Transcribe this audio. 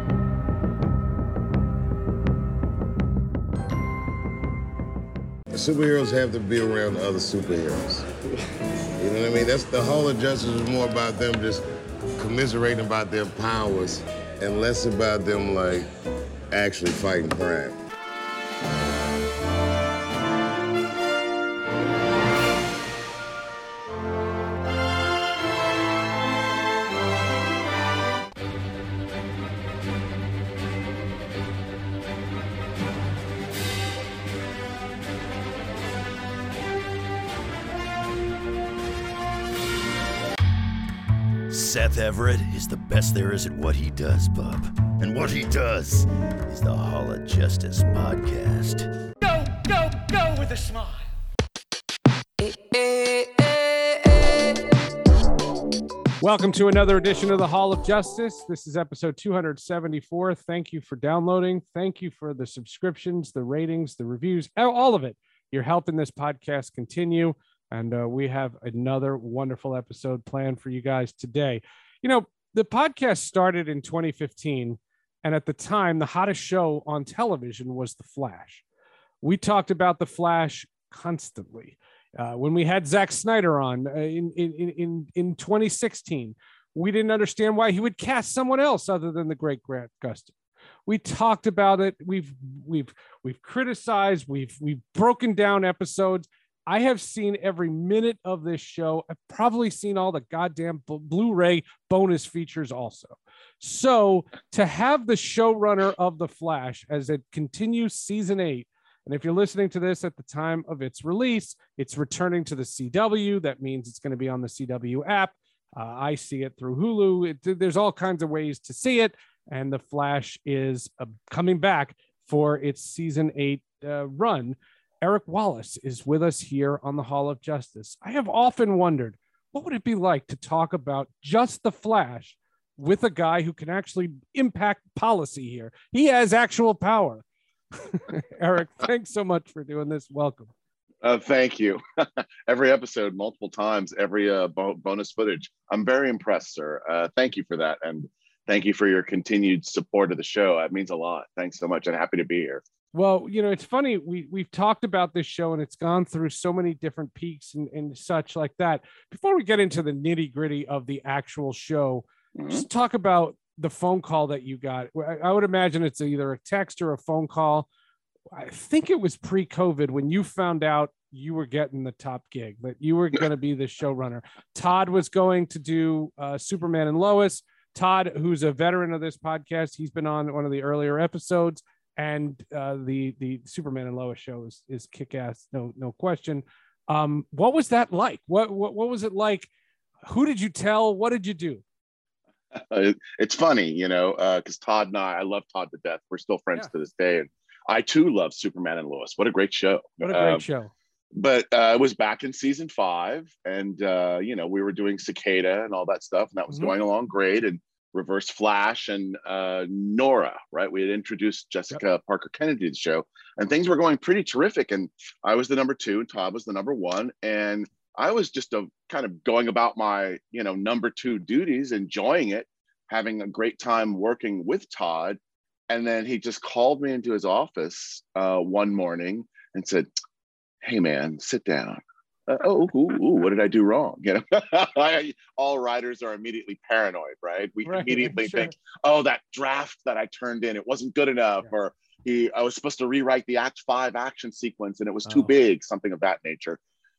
Superheroes have to be around other superheroes. You know what I mean? That's the Hall of Justice is more about them just commiserating about their powers and less about them like actually fighting crime. Seth Everett is the best there is at what he does, bub. And what he does is the Hall of Justice podcast. Go, go, go with a smile. Welcome to another edition of the Hall of Justice. This is episode 274. Thank you for downloading. Thank you for the subscriptions, the ratings, the reviews, all of it. You're helping this podcast continue. And uh, we have another wonderful episode planned for you guys today. You know, the podcast started in 2015. And at the time, the hottest show on television was The Flash. We talked about The Flash constantly. Uh, when we had Zack Snyder on uh, in, in, in, in 2016, we didn't understand why he would cast someone else other than the great Grant Gustin. We talked about it. We've we've we've criticized. We've we've broken down episodes. I have seen every minute of this show. I've probably seen all the goddamn Blu-ray bonus features also. So to have the showrunner of the Flash as it continues season eight and if you're listening to this at the time of its release, it's returning to the CW. That means it's going to be on the CW app. Uh, I see it through Hulu. It, there's all kinds of ways to see it. And The Flash is uh, coming back for its season eight uh, run. Eric Wallace is with us here on the Hall of Justice. I have often wondered what would it be like to talk about just The Flash with a guy who can actually impact policy here? He has actual power. Eric, thanks so much for doing this. Welcome. Uh, thank you. every episode, multiple times, every uh, bo- bonus footage. I'm very impressed, sir. Uh, thank you for that. And thank you for your continued support of the show. It means a lot. Thanks so much. I'm happy to be here. Well, you know, it's funny. We we've talked about this show and it's gone through so many different peaks and, and such like that. Before we get into the nitty gritty of the actual show, mm-hmm. just talk about the phone call that you got. I would imagine it's either a text or a phone call. I think it was pre-COVID when you found out you were getting the top gig, that you were going to be the showrunner. Todd was going to do uh, Superman and Lois. Todd, who's a veteran of this podcast, he's been on one of the earlier episodes, and uh, the the Superman and Lois show is, is kick ass, no no question. Um, what was that like? What, what what was it like? Who did you tell? What did you do? it's funny, you know, because uh, Todd and I, I love Todd to death. We're still friends yeah. to this day, and I too love Superman and Lois. What a great show! What a great um, show! But uh, it was back in season five, and uh, you know we were doing Cicada and all that stuff, and that was mm-hmm. going along great. And Reverse Flash and uh, Nora, right? We had introduced Jessica yep. Parker Kennedy to the show, and things were going pretty terrific. And I was the number two, and Todd was the number one, and I was just a kind of going about my, you know, number two duties, enjoying it, having a great time working with Todd. And then he just called me into his office uh, one morning and said, "Hey, man, sit down." Uh, oh, ooh, ooh, what did I do wrong? You know, all writers are immediately paranoid, right? We right, immediately sure. think, "Oh, that draft that I turned in, it wasn't good enough," yeah. or he, I was supposed to rewrite the Act Five action sequence and it was too oh. big, something of that nature.